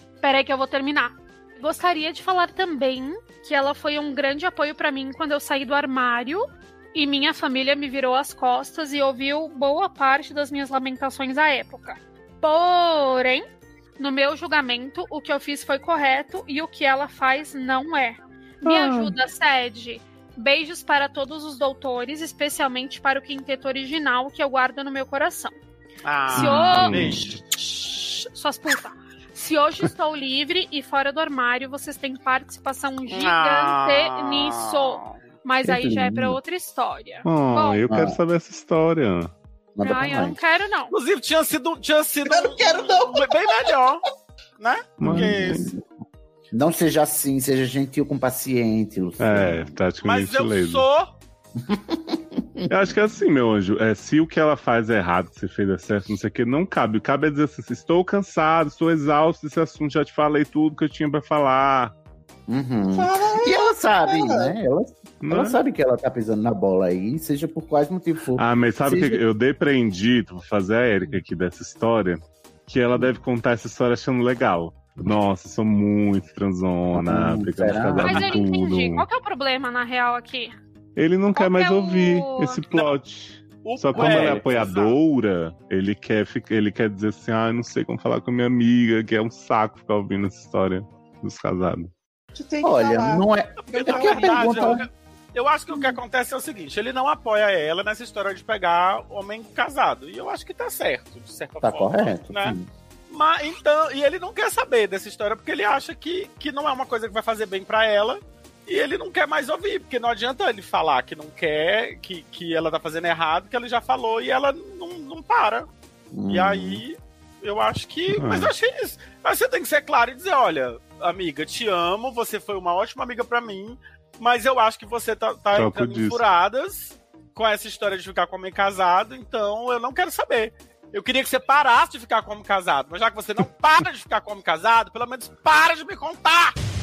Peraí que eu vou terminar. Gostaria de falar também que ela foi um grande apoio pra mim quando eu saí do armário e minha família me virou as costas e ouviu boa parte das minhas lamentações à época. Porém, no meu julgamento, o que eu fiz foi correto e o que ela faz não é. Me ajuda, Sede. Beijos para todos os doutores, especialmente para o quinteto original que eu guardo no meu coração. Se Ah, o- beijo. Suas putas. Se hoje estou livre e fora do armário, vocês têm participação gigante Ah. nisso. Mas aí já é pra outra história. Bom. Ah, eu quero saber essa história. Manda Ai, pra eu não nós. quero, não. Inclusive, tinha sido. Tinha sido um Eu não quero, não. Bem melhor. né? Mas- Que isso. Não seja assim, seja gentil com o paciente, É, Luciano. tática Mas eu gentileza. sou. um Eu acho que é assim, meu anjo. É, se o que ela faz é errado, se fez é certo, não sei o que, não cabe. Cabe é dizer assim: estou cansado, estou exausto desse assunto, já te falei tudo que eu tinha pra falar. Uhum. Fala, E ela sabe, né? Ela Ela Não. sabe que ela tá pisando na bola aí, seja por quais motivo for. Ah, mas sabe o que Seja- eu depreendi, vou fazer a Erika aqui dessa história, que ela deve contar essa história achando legal. Nossa, sou muito transona, Hum, pegando será? casado Mas eu em não entendi. tudo. Qual que é o problema, na real, aqui? Ele não quer Qual mais que é o- ouvir esse plot. O Só que como ela é Eric, apoiadora, ele quer, fica- ele quer dizer assim, ah, eu não sei como falar com minha amiga, que é um saco ficar ouvindo essa história dos casados. Tu tem que Olha, falar. não é. É Eu, porque a verdade, pergunta- eu- eu acho que o que acontece é o seguinte: ele não apoia ela nessa história de pegar homem casado. E eu acho que tá certo, de certa Tá forma. correto. Né? sim. Mas então, e ele não quer saber dessa história porque ele acha que, que não é uma coisa que vai fazer bem pra ela. E ele não quer mais ouvir, porque não adianta ele falar que não quer, que, que ela tá fazendo errado, que ele já falou e ela não, não para. E Hum. aí, eu acho que. Ah. Mas eu acho que é isso. Mas você tem que ser claro e dizer: olha, amiga, te amo, você foi uma ótima amiga pra mim, mas eu acho que você tá, tá Troco entrando em disso. furadas com essa história de ficar com homem casado, então eu não quero saber. Eu queria que você parasse de ficar com homem casado, mas já que você não para de ficar com homem casado, pelo menos para de me contar!